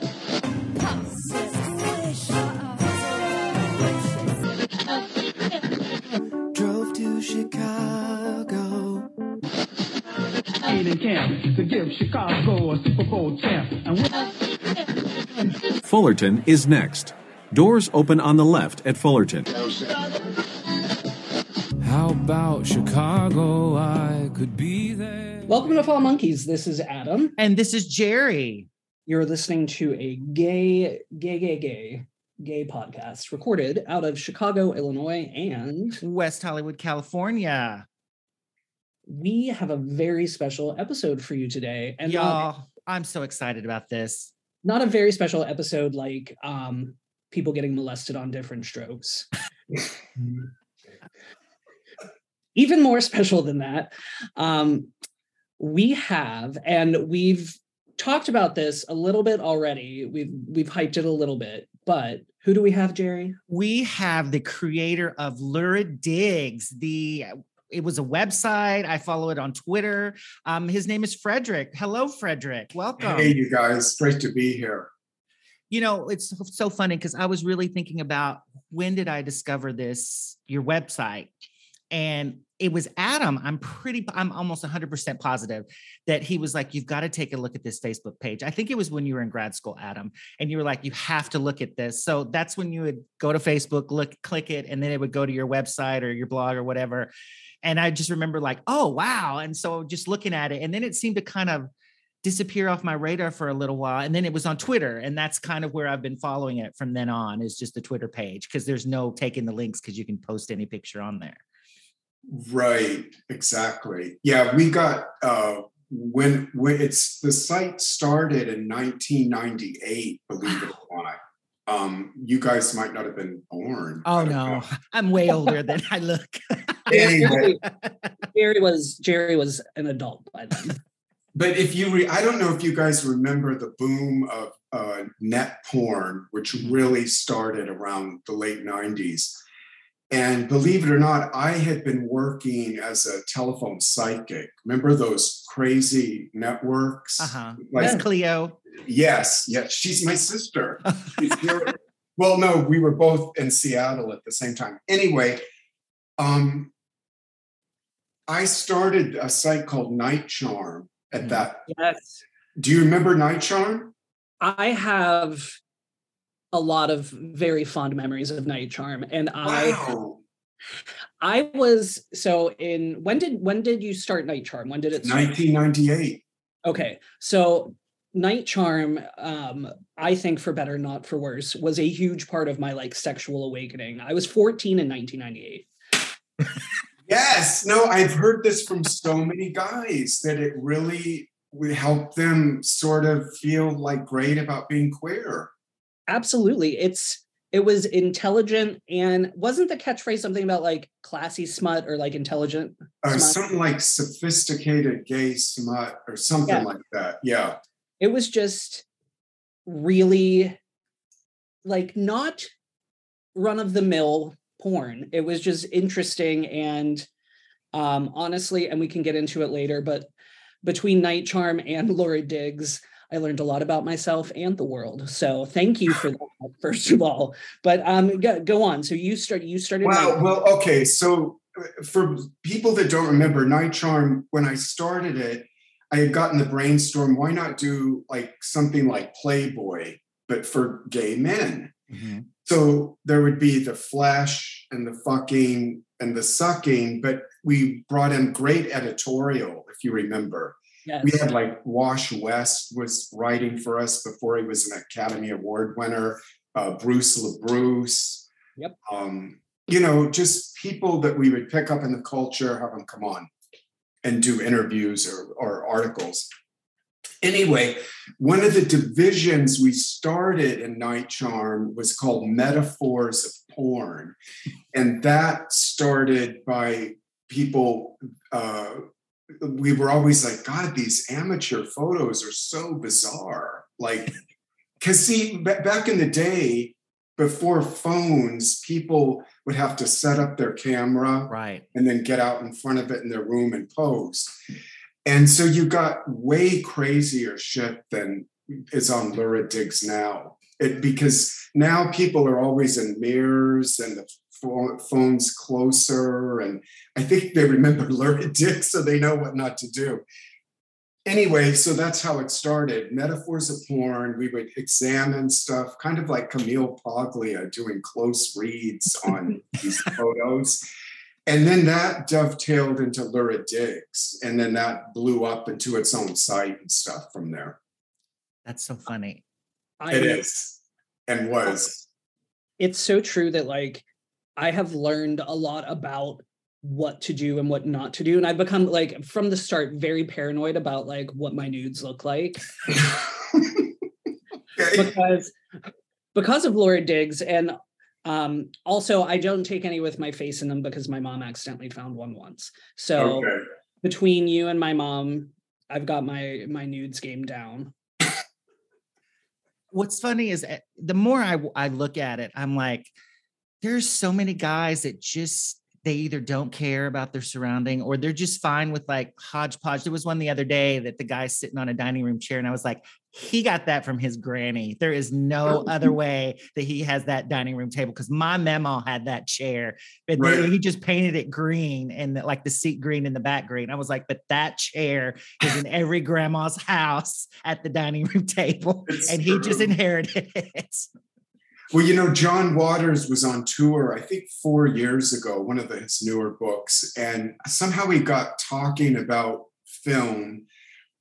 Drove to Chicago. in camp to give Chicago a Super Bowl champ. Fullerton is next. Doors open on the left at Fullerton. How about Chicago? I could be there. Welcome to Fall Monkeys. This is Adam. And this is Jerry. You're listening to a gay, gay, gay, gay, gay podcast recorded out of Chicago, Illinois, and West Hollywood, California. we have a very special episode for you today. And Y'all, I'm so excited about this. not a very special episode like um, people getting molested on different strokes. Even more special than that, um, we have, and we've talked about this a little bit already. We've we've hyped it a little bit, but who do we have, Jerry? We have the creator of Lurid Digs. The it was a website. I follow it on Twitter. Um, his name is Frederick. Hello, Frederick. Welcome. Hey, you guys, great to be here. you know it's so- so funny because i was really thinking about when did i discover this your website and it was adam i'm pretty i'm almost 100% positive that he was like you've got to take a look at this facebook page. I think it was when you were in grad school adam and you were like you have to look at this. So that's when you would go to facebook look click it and then it would go to your website or your blog or whatever. And i just remember like oh wow. And so just looking at it and then it seemed to kind of disappear off my radar for a little while and then it was on twitter and that's kind of where i've been following it from then on is just the twitter page because there's no taking the links because you can post any picture on there Right, exactly. Yeah, we got uh when when it's the site started in 1998, believe it or not. Um, you guys might not have been born. Oh no know. i'm way older than i look Anyway, Jerry was Jerry was an adult by then. but if you re- I don't know if you guys remember the boom of uh, net porn, which really started around the late 90s. And believe it or not, I had been working as a telephone psychic. Remember those crazy networks? uh-huh Like, Miss cleo yes, yes, she's my sister. She's here. well, no, we were both in Seattle at the same time. Anyway, um, I started a site called Night Charm at Mhm. that. Yes. Do you remember Night Charm? I have a lot of very fond memories of Night Charm. And I Wow. I was so in when did when did you start Night Charm? When did it start? 1998. Okay. So Night Charm, um, I think for better, not for worse, was a huge part of my like sexual awakening. I was 14 in 1998. Yes, no, I've heard this from so many guys that it really would help them sort of feel like great about being queer. Absolutely. It's it was intelligent and wasn't the catchphrase something about like classy smut or like intelligent? Uh, something like sophisticated gay smut or something Yeah. like that. Yeah. it was just really like not run of the mill porn it was just interesting and um honestly and we can get into it later but between night charm and Lurid Digs i learned a lot about myself and the world so thank you for that first of all but um go, go on so you start you started Wow. Night- Well, okay. So uh, for people that don't remember, Night Charm, when I started it, I had gotten the brainstorm. Why not do like something like Playboy, but for gay men? So there would be the flesh and the fucking and the sucking, but we brought in great editorial, if you remember. Yes. We had like Wash West was writing for us before he was an Academy Award winner. Uh, Bruce LaBruce. Yep. Um, you know, just people that we would pick up in the culture, have them come on and do interviews or, or articles. Anyway, one of the divisions we started in Night Charm was called Metaphors of Porn. And that started by people uh, we were always like, God, these amateur photos are so bizarre. Like, because see, ba- back in the day, before phones, people would have to set up their camera Right. and then get out in front of it in their room and pose. And so you got way crazier shit than is on Lurid Digs now. It, because now people are always in mirrors and the phone's closer. And I think they remember Lurid Digs, so they know what not to do. Anyway, so that's how it started. Metaphors of porn. We would examine stuff, kind of like Camille Paglia doing close reads on these photos. And then that dovetailed into Lurid Digs. And then that blew up into its own site and stuff from there. That's so funny. I, It is and was. It's so true that like I have learned a lot about what to do and what not to do, and I've become like from the start very paranoid about like what my nudes look like okay. because because of Lurid Digs and um also I don't take any with my face in them because my mom accidentally found one once. So Okay. between you and my mom, I've got my my nudes game down. What's funny is eh, the more I, I look at it, I'm like, there's so many guys that just they either don't care about their surrounding or they're just fine with like hodgepodge. There was one the other day that the guy's sitting on a dining room chair, and I was like, he got that from his granny. There is no oh. other way that he has that dining room table because my memo had that chair, but they- Right. he just painted it green and like the seat green and the back green. I was like, but that chair is in every grandma's house at the dining room table, It's and he just inherited it. Well, you know, John Waters was on tour, I think four years ago, one of his newer books, and somehow he got talking about film.